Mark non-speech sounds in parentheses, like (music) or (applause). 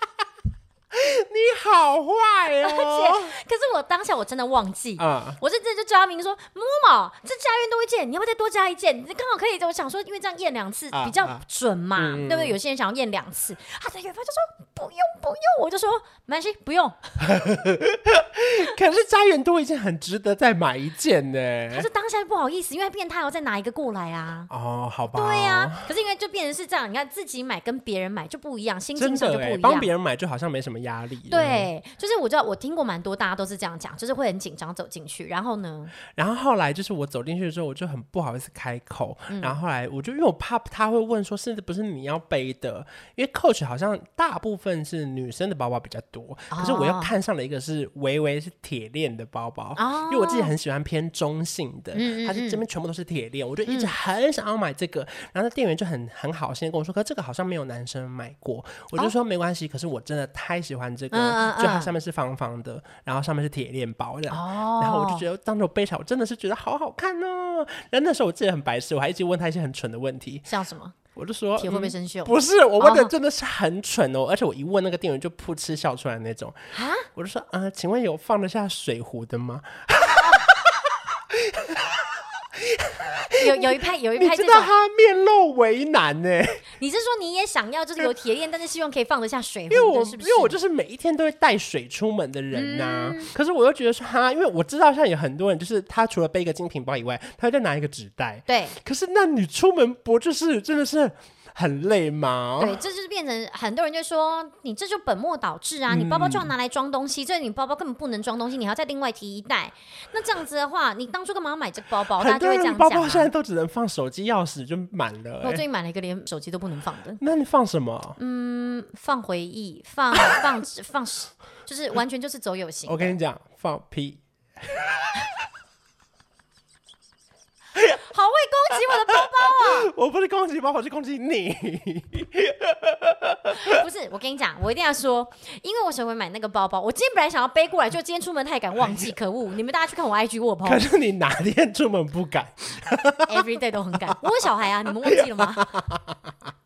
你好 (laughs) 坏哦可是我当下我真的忘记，啊，我是真的就叫他名说，某某，这加一元多一件，你要不要再多加一件？你刚好可以，我想说，因为这样验两次啊比较啊准嘛，嗯嗯对不对？有些人想要验两次，他在远方就说不用不用，我就说没关系，不用。可是家园多一件很值得再买一件呢。他说当下就不好意思，因为变态哦要再拿一个过来啊。哦，好吧，对啊呀、可是因为就变成是这样，你看自己买跟别人买就不一样，心真境上就的不哎，一帮样。别人买就好像没什么压力。，对，就是我知道我听过蛮多，大家都是这样讲，就是会很紧张走进去，然后呢，然后后来就是我走进去之后，我就很不好意思开口。嗯然后后来我就因为我怕他会问说，甚至不是你要背的，因为 Coach 好像大部分是女生的包包比较多，可是我又哦看上了一个是微微是铁链的包包，哦因为我自己很喜欢偏中性的，嗯嗯它是这边全部都是铁链，我就一直很想要买这个。然后那店员就很很好心地跟我说，可这个好像没有男生买过，我就说没关系，可是我真的太喜欢这个，哦嗯嗯嗯就它上面是方方的，然后上面是铁链包的。哦然后我就觉得当时我背起来，我真的是觉得好好看哦。然后那时候我记得很白痴，我还一直问他一些很蠢的问题，像什么我就说铁会不会嗯生锈不是，我问的哦真的是很蠢哦，而且我一问那个店员就噗嗤笑出来那种。啊，我就说，呃，请问有放得下水壶的吗？有有一派有一你派这知道种，嗯他面露为难欸呢、你是说你也想要就是有铁链，但是希望可以放得下水壶因为我的，是不因是？为我就是每一天都会带水出门的人呐、嗯可是我又觉得说哈，因为我知道像有很多人，就是他除了背一个精品包以外，他会再拿一个纸袋。对可是那你出门不就是真的是很累吗？对，这就是变成很多人就说你这就本末倒置啊！你包包就要嗯拿来装东西，这你包包根本不能装东西，你还要再另外提一袋。那这样子的话，你当初干嘛要买这个包包？大哦很家就多会这人样包讲包现在啊。都只能放手机、钥匙就满了、我最嗯欸。近买了一个连手机都不能放的，那你放什么？放回忆，放放放，就是完全就是走有型的。我跟你讲，放屁！好会攻击我的包包我不是攻击包包，是攻击你。啊！ (laughs) 不是，我跟你讲，我一定要说，因为我小鬼买那个包包，我今天本来想要背过来，就今天出门太赶忘 (laughs) 记，可恶！你们大家去看我 IG 我有 PO 可是你哪天出门不敢， (laughs) every day 都很赶，我有小孩啊，你们忘记了吗？